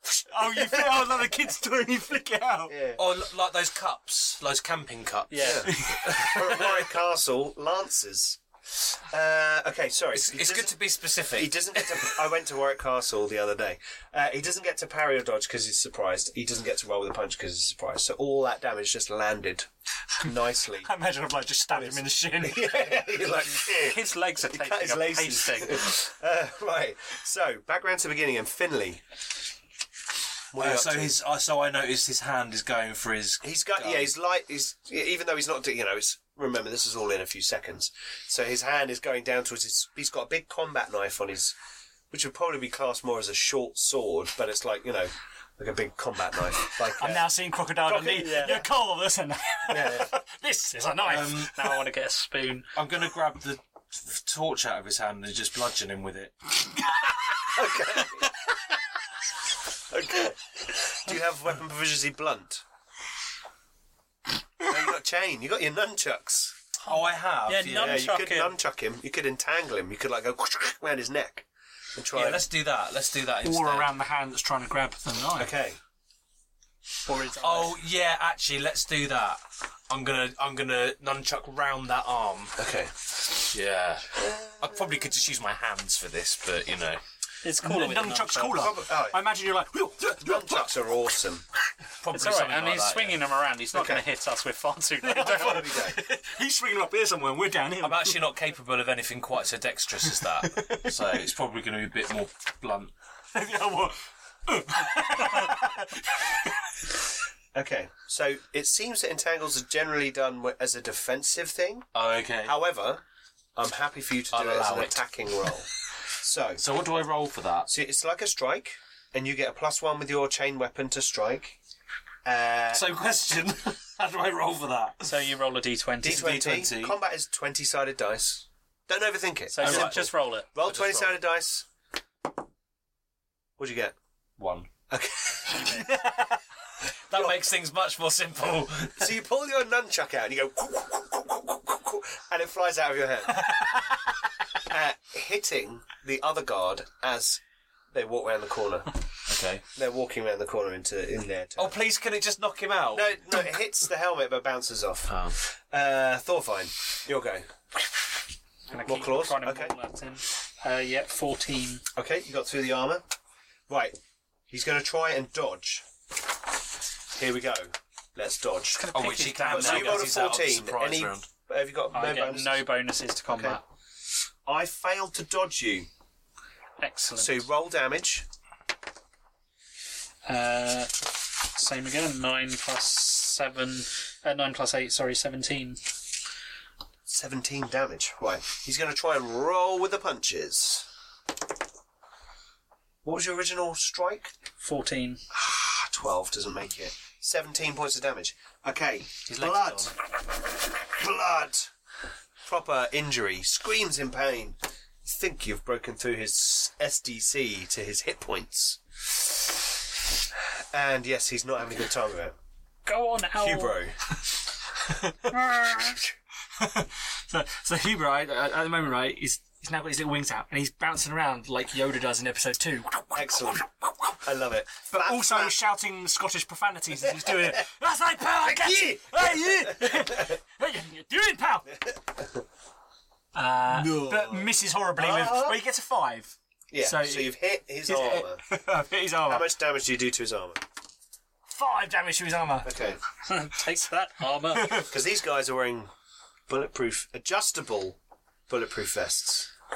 oh you flick oh like the kids do and you flick it out Yeah. Or Oh, l- like those cups, those camping cups. Yeah. Or at Warwick Castle, lances. Uh, okay, sorry. It's, He it's good doesn't- to be specific. He doesn't get to. I went to Warwick Castle the other day. Uh, he doesn't get to parry or dodge because he's surprised. He doesn't get to roll with a punch because he's surprised. So all that damage just landed nicely. I imagine I've like just stabbed him in the shin. You're like, "Eh." His legs are cut taking his a laces. pasting. uh, right. So back round to the beginning and Finley. What are Uh, you up so to? his, uh, so I noticed his hand is going for his. He's got yeah. He's light. He's even though he's not. You know. It's remember this is all in a few seconds. So his hand is going down towards his. He's got a big combat knife on his, which would probably be classed more as a short sword, but it's like you know, like a big combat knife. Like I'm uh, now seeing Crocodile Croco- Dundee. yeah. You're cold, listen. yeah, yeah. this is a knife. Um, Now I want to get a spoon. I'm going to grab the f- torch out of his hand and just bludgeon him with it. Okay. Do you have weapon proficiency blunt? No, you got chain. You got your nunchucks. Oh, I have. Yeah, Yeah, you could Nunchuck him. nunchuck him. You could entangle him. You could like go around his neck and try. Yeah, and- let's do that. Let's do that instead. Or around the hand that's trying to grab the knife. okay. Or his Oh yeah, actually, let's do that. I'm gonna, I'm gonna nunchuck round that arm. Okay. Yeah, I probably could just use my hands for this, but you know, It's cooler with a Nunchuck's nunchuck. cooler. Probably- oh, I imagine you're like, Nunchucks are awesome. probably It's alright, something and like he's that, yeah. swinging them around. He's not Okay. going to hit us. We're far too late. There we go. he's swinging up here somewhere and we're down here. I'm actually not capable of anything quite so dexterous as that, so it's probably going to be a bit more blunt. Yeah, well, Okay, so it seems that entangles are generally done wi- as a defensive thing. Oh, okay. However, I'm happy for you to do I'll it as allow an it. attacking roll. so, So what do I roll for that? so it's like a strike, and you get a plus one with your chain weapon to strike. Uh, So question, how do I roll for that? so you roll a d20. D20. D20. Combat is 20 sided dice. Don't overthink it. So just, Alright. just roll it. roll I'll just 20 sided dice. What'd you get? One. Okay. That makes things much more simple. so you pull your nunchuck out and you go, and it flies out of your hand, uh, hitting the other guard as they walk round the corner. Okay. They're walking round the corner into in their turn. Oh please, can it just knock him out? No, no, it hits the helmet but bounces off. Oh. Uh, Thorfine, your go. Gonna More keep claws? trying to Okay. maul at him. Uh, yeah, 14. Okay, you got through the armor. Right, he's going to try and dodge. Here we go. Let's dodge. Oh, which he can But so now you rolled a because he's out of the 14. surprise Any- round. Have you got no I get bonuses? no bonuses to combat. I failed to dodge you. Excellent. So roll damage. Uh, same again. Nine plus seven. Uh, nine plus eight. Sorry, seventeen. 17 damage. Right. He's going to try and roll with the punches. What was your original strike? Fourteen. Ah, 12 doesn't make it. 17 points of damage. Okay. legs Blood. Blood. Proper injury. Screams in pain. Think you've broken through his SDC to his hit points. And yes, he's not having a good time with it. Go on, owl. Hubro. so, so Huber, right, uh, at at the moment, right, he's, he's now got his little wings out and he's bouncing around like Yoda does in episode two. Excellent. I love it. But Flap, also flap. shouting Scottish profanities as he's doing it. That's like pal, I get you. Hey, yeah. Hey, you- you're doing pal. Uh, But misses horribly with. Well, he gets a five. Yeah, so, So- you've hit his armour. Hit his armor. How much damage do you do to his armour? Five damage to his armor. Okay. Takes that armor. Because these guys are wearing bulletproof, adjustable bulletproof vests.